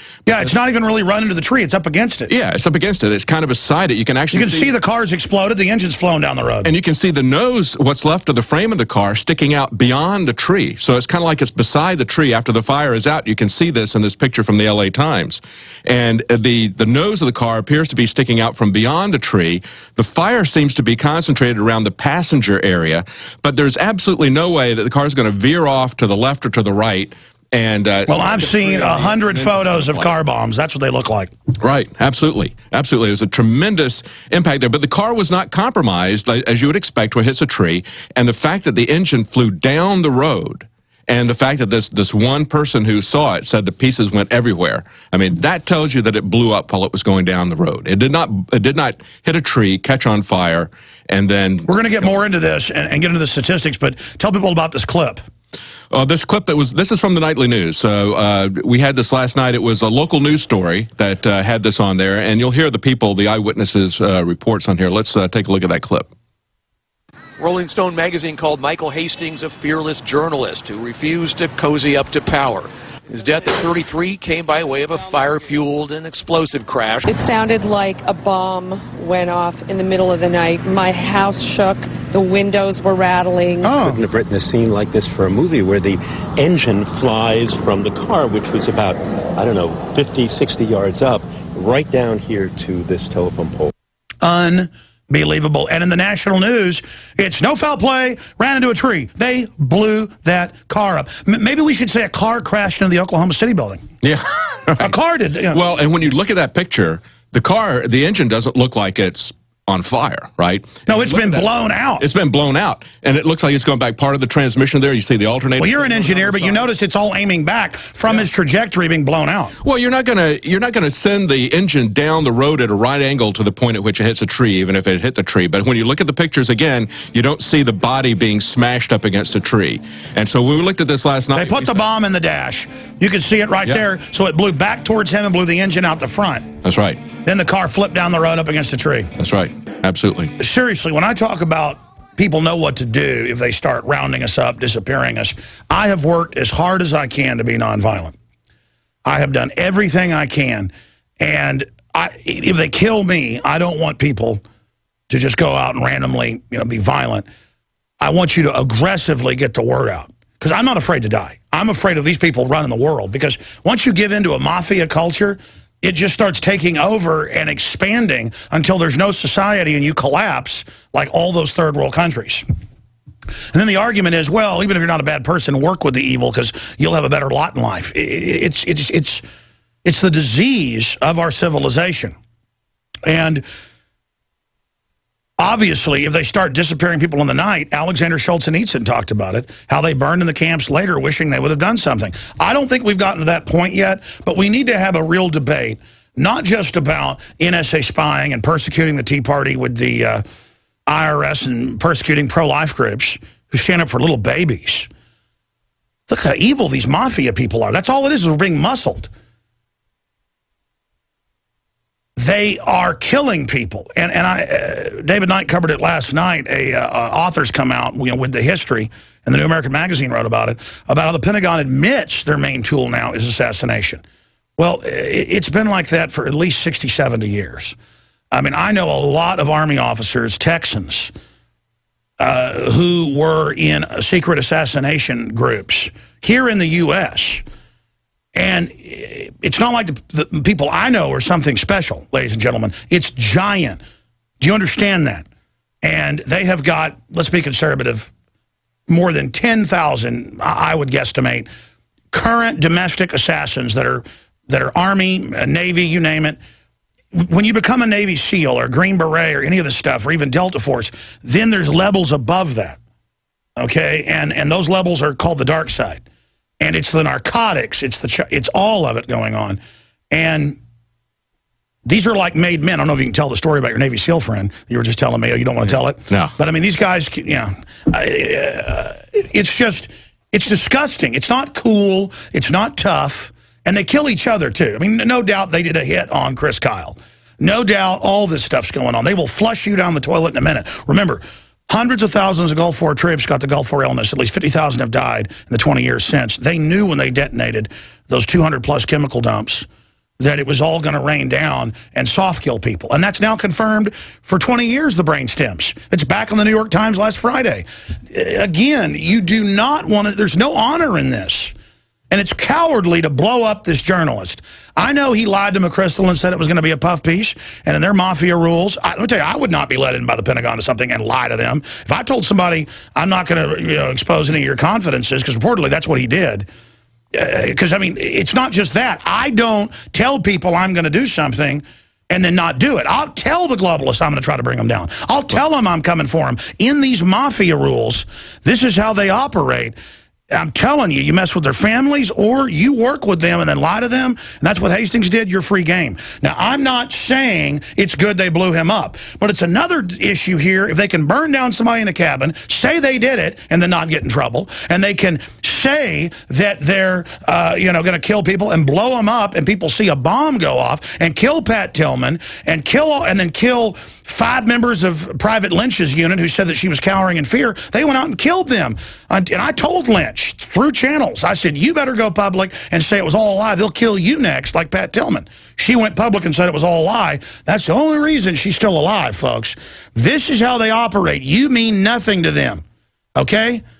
Yeah, it's not even really run into the tree. It's up against it. Yeah, it's up against it. It's kind of beside it. You can actually You can see the car's exploded. The engine's flown down the road. and you can see the nose, what's left of the frame of the car, sticking out beyond the tree. So it's kind of like it's beside the tree after the fire is out. You can see this in this picture from the LA Times. And uh, the, the nose of the car appears to be sticking out from beyond the tree. The fire seems to be concentrated around the passenger area, but there's absolutely no way that the car is going to veer off to the left or to the right. And uh, well, I've seen a hundred photos of car bombs. That's what they look like. Right, absolutely, absolutely. It was a tremendous impact there, but the car was not compromised as you would expect when it hits a tree. And the fact that the engine flew down the road, and the fact that this this one person who saw it said the pieces went everywhere. I mean, that tells you that it blew up while it was going down the road. It did not it did not hit a tree, catch on fire, and then We're going to get more into this and, and get into the statistics, but tell people about this clip. Uh, this clip that was this is from the nightly news. So uh, we had this last night. It was a local news story that uh, had this on there, and you'll hear the people, the eyewitnesses' uh, reports on here. Let's uh, take a look at that clip. Rolling Stone magazine called Michael Hastings a fearless journalist who refused to cozy up to power. His death at 33 came by way of a fire fueled and explosive crash. It sounded like a bomb went off in the middle of the night. My house shook, the windows were rattling. Oh, couldn't have written a scene like this for a movie where the engine flies from the car, which was about, I don't know, 50, 60 yards up, right down here to this telephone pole. Unbelievable. And in the national news, it's no foul play, ran into a tree. They blew that car up. M- maybe we should say a car crashed into the Oklahoma City building. Yeah. A car did. you know. Well, and when you look at that picture, the car, the engine doesn't look like it's on fire, right? no, And it's been at that- blown out. It's been blown out, and it looks like it's going back part of the transmission there. You see the alternator. Well, you're an engineer, but you notice it's all aiming back from his trajectory being blown out. Well, you're not gonna you're not gonna send the engine down the road at a right angle to the point at which it hits a tree, even if it hit the tree. But when you look at the pictures again, you don't see the body being smashed up against a tree. And so when we looked at this last night, They put the said- bomb in the dash. You could see it right Yeah. there. So it blew back towards him and blew the engine out the front. That's right. Then the car flipped down the road up against a tree. That's right. Absolutely. seriously, when I talk about people know what to do if they start rounding us up, disappearing us, I have worked as hard as I can to be nonviolent. I have done everything I can. And I, if they kill me, I don't want people to just go out and randomly you know, be violent. I want you to aggressively get the word out. Because I'm not afraid to die. I'm afraid of these people running the world. Because once you give into a mafia culture, it just starts taking over and expanding until there's no society and you collapse like all those third world countries. And then the argument is, well, even if you're not a bad person, work with the evil because you'll have a better lot in life. It's, it's, it's, it's the disease of our civilization. And obviously, if they start disappearing people in the night, Alexander Solzhenitsyn talked about it, how they burned in the camps later wishing they would have done something. I don't think we've gotten to that point yet, but we need to have a real debate, not just about NSA spying and persecuting the Tea Party with the uh, IRS and persecuting pro-life groups who stand up for little babies. Look how evil these mafia people are. That's all it is, is we're being muscled. They are killing people. And, and I, uh, David Knight covered it last night. A uh, uh, author's come out you know, with the history, and the New American Magazine wrote about it, about how the Pentagon admits their main tool now is assassination. Well, it's been like that for at least 60, 70 years. I mean, I know a lot of Army officers, Texans, uh, who were in secret assassination groups here in the U.S., and it's not like the, the people I know are something special, ladies and gentlemen. It's giant. Do you understand that? And they have got, let's be conservative, more than 10,000, I would guesstimate, current domestic assassins that are that are Army, uh, Navy, you name it. When you become a Navy SEAL or Green Beret or any of this stuff, or even Delta Force, then there's levels above that. Okay, and and those levels are called the dark side, and it's the narcotics, it's the it's all of it going on, and these are like made men. I don't know if you can tell the story about your Navy SEAL friend. You were just telling me, oh, you don't want to tell it. No. But I mean, these guys, you know, uh, it's just, it's disgusting. It's not cool. It's not tough. And they kill each other, too. I mean, no doubt they did a hit on Chris Kyle. No doubt all this stuff's going on. They will flush you down the toilet in a minute. Remember, hundreds of thousands of Gulf War troops got the Gulf War illness. At least 50,000 have died in the 20 years since. They knew when they detonated those 200-plus chemical dumps that it was all going to rain down and soft kill people. And that's now confirmed for 20 years, the brain stems. It's back on the New York Times last Friday. Again, you do not want to, there's no honor in this. And it's cowardly to blow up this journalist. I know he lied to McChrystal and said it was going to be a puff piece. And in their mafia rules, I, let me tell you, I would not be let in by the Pentagon to something and lie to them. If I told somebody I'm not going to you know, expose any of your confidences, because reportedly that's what he did, because, uh, I mean, it's not just that. I don't tell people I'm going to do something and then not do it. I'll tell the globalists I'm going to try to bring them down. I'll tell them I'm coming for them. In these mafia rules, this is how they operate. I'm telling you, you mess with their families or you work with them and then lie to them. And that's what Hastings did. You're free game. Now, I'm not saying it's good they blew him up, but it's another issue here. If they can burn down somebody in a cabin, say they did it and then not get in trouble, and they can say that they're, uh, you know, going to kill people and blow them up and people see a bomb go off and kill Pat Tillman and kill and then kill five members of Private Lynch's unit who said that she was cowering in fear, they went out and killed them. And I told Lynch through channels, I said, you better go public and say it was all a lie. They'll kill you next, like Pat Tillman. She went public and said it was all a lie. That's the only reason she's still alive, folks. This is how they operate. You mean nothing to them, okay?